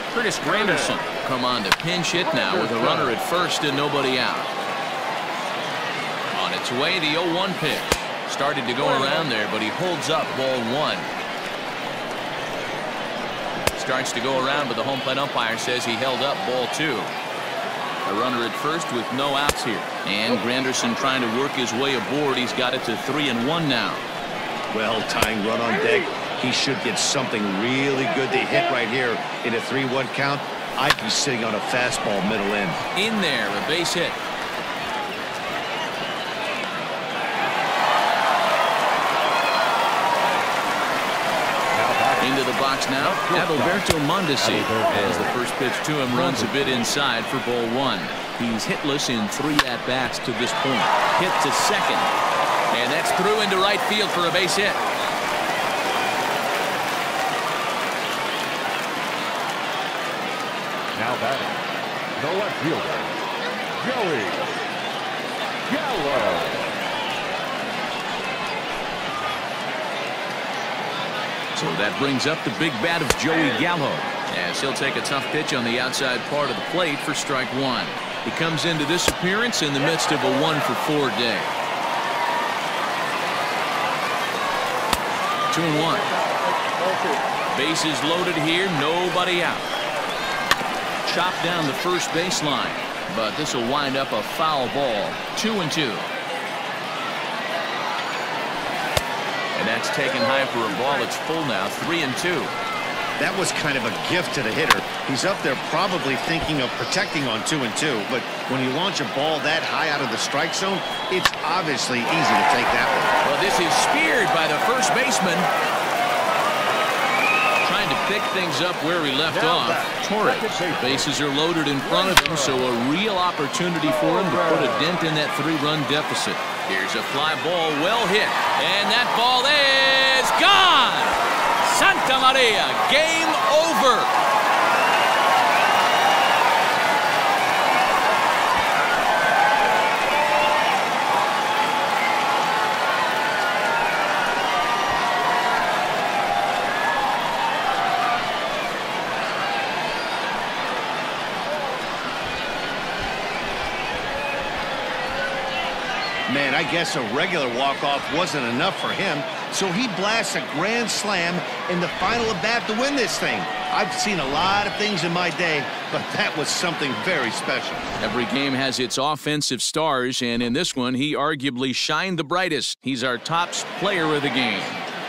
Curtis Granderson come on to pinch hit now with a runner at first and nobody out. On its way, the 0-1 pitch. Started to go around there, but he holds up ball one starts to go around, but the home plate umpire says he held up ball two. A runner at first with no outs here. And Granderson trying to work his way aboard. He's got it to three and one now. Well, tying run on deck. He should get something really good to hit right here in a 3-1 count. I'd be sitting on a fastball middle in. In there, a base hit. Into the box now, Adalberto Mondesi as the first pitch to him runs a bit inside for ball one. He's hitless in three at-bats to this point. Hit to second. And that's through into right field for a base hit. Now batting, the left fielder, Joey Gallo. So that brings up the big bat of Joey Gallo as he'll take a tough pitch on the outside part of the plate for strike one. He comes into this appearance in the midst of a one for four day. Two and one. Bases loaded here, nobody out. Chopped down the first baseline, but this will wind up a foul ball. Two and two. That's taken high for a ball. It's full now, three and two. That was kind of a gift to the hitter. He's up there probably thinking of protecting on two and two, but when you launch a ball that high out of the strike zone, it's obviously easy to take that one. Well, this is speared by the first baseman. Trying to pick things up where he left now off. Torres. Bases are loaded in front of him, so a real opportunity for him to put a dent in that three-run deficit. Here's a fly ball, well hit. And that ball is gone! Santa Maria, game over. Man, I guess a regular walk-off wasn't enough for him, so he blasts a grand slam in the final at bat to win this thing. I've seen a lot of things in my day, but that was something very special. Every game has its offensive stars, and in this one, he arguably shined the brightest. He's our top player of the game.